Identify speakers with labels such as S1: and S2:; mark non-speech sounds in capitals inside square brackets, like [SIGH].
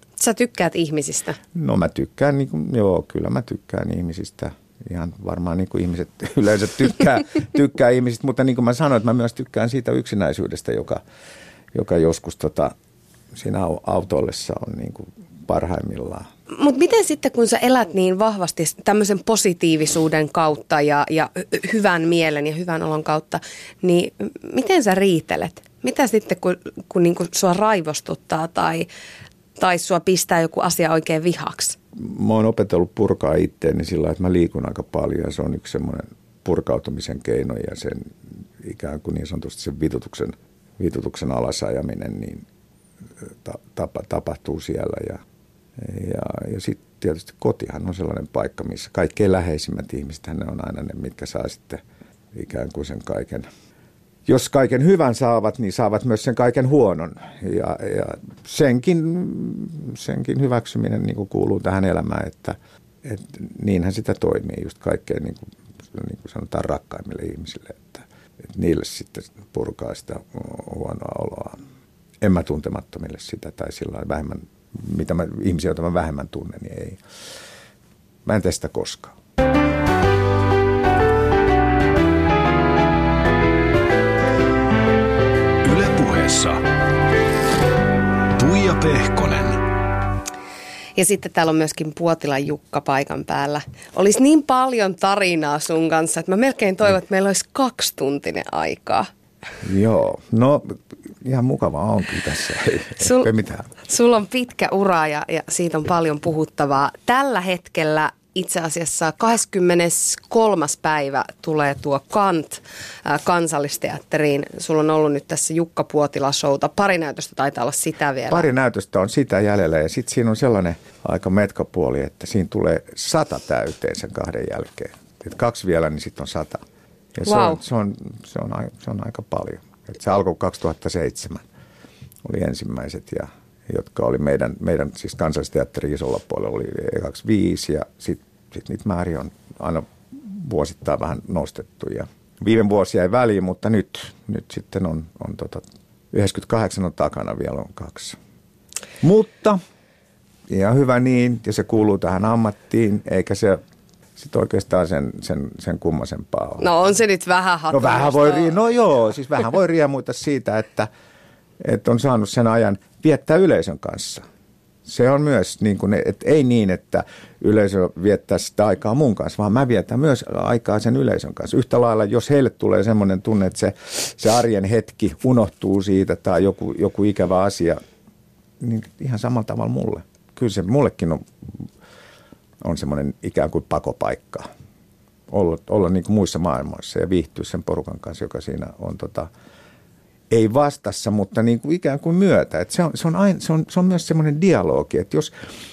S1: Sä tykkäät ihmisistä?
S2: No mä tykkään, niin kuin, joo, kyllä mä tykkään ihmisistä. Ihan varmaan niin kuin ihmiset [LAUGHS] yleensä tykkää, [LAUGHS] tykkää ihmisistä, mutta niin kuin mä sanoin, että mä myös tykkään siitä yksinäisyydestä, joka, joka joskus tota, siinä autollessa on niin kuin parhaimmillaan.
S1: Mutta miten sitten, kun sä elät niin vahvasti tämmöisen positiivisuuden kautta ja, ja hyvän mielen ja hyvän olon kautta, niin miten sä riitelet? Mitä sitten, kun, kun niinku sua raivostuttaa tai, tai sua pistää joku asia oikein vihaksi?
S2: Mä oon opetellut purkaa itteeni sillä että mä liikun aika paljon ja se on yksi semmoinen purkautumisen keino ja sen ikään kuin niin sanotusti sen vitutuksen, vitutuksen alasajaminen niin tapa, tapahtuu siellä ja, ja, ja sitten tietysti kotihan on sellainen paikka, missä kaikkein läheisimmät ihmiset, ne on aina ne, mitkä saa sitten ikään kuin sen kaiken – jos kaiken hyvän saavat, niin saavat myös sen kaiken huonon. Ja, ja senkin, senkin hyväksyminen niin kuin kuuluu tähän elämään, että, että niinhän sitä toimii just kaikkein niin kuin, niin kuin sanotaan rakkaimmille ihmisille, että, että niille sitten purkaa sitä huonoa oloa. En mä tuntemattomille sitä tai sillä vähemmän, mitä mä, ihmisiä, joita mä vähemmän tunnen, niin ei. Mä en tee sitä koskaan.
S3: Puheessa. Maija Pehkonen.
S1: Ja sitten täällä on myöskin Puotilan Jukka paikan päällä. Olisi niin paljon tarinaa sun kanssa, että mä melkein toivon, että meillä olisi kaksituntinen aikaa.
S2: Joo, no ihan mukavaa onkin tässä, ei,
S1: Sul-
S2: ei mitään.
S1: Sulla on pitkä ura ja, ja siitä on paljon puhuttavaa. Tällä hetkellä itse asiassa 23. päivä tulee tuo Kant äh, kansallisteatteriin. Sulla on ollut nyt tässä Jukka Puotila showta. Pari näytöstä taitaa olla sitä vielä.
S2: Pari näytöstä on sitä jäljellä ja sitten siinä on sellainen aika metkapuoli, että siinä tulee sata täyteen sen kahden jälkeen. Et kaksi vielä, niin sitten on sata. Ja se,
S1: Wow.
S2: on, se, on, se, on, se on aika paljon. Et se alkoi 2007, oli ensimmäiset, ja, jotka oli meidän, meidän siis kansallisteatterin isolla puolella oli ekaksi viisi ja sitten sit niitä määriä on aina vuosittain vähän nostettu. Ja viime vuosi jäi väliin, mutta nyt, nyt sitten on, on tota, 98 on takana vielä on kaksi. Mutta ihan hyvä niin, ja se kuuluu tähän ammattiin, eikä se sitten oikeastaan sen, sen, sen kummasempaa ole.
S1: No on se nyt vähän
S2: No vähän voi, ri- no joo, siis vähän voi riemuita siitä, että, että on saanut sen ajan viettää yleisön kanssa. Se on myös, niin kuin, että ei niin, että yleisö viettää sitä aikaa mun kanssa, vaan mä vietän myös aikaa sen yleisön kanssa. Yhtä lailla, jos heille tulee semmoinen tunne, että se, se arjen hetki unohtuu siitä tai joku, joku ikävä asia, niin ihan samalla tavalla mulle. Kyllä se mullekin on, on semmoinen ikään kuin pakopaikka olla, olla niin kuin muissa maailmoissa ja viihtyä sen porukan kanssa, joka siinä on tota, ei vastassa, mutta niin kuin ikään kuin myötä. Et se, on, se, on aina, se, on, se on myös semmoinen dialogi, että jos,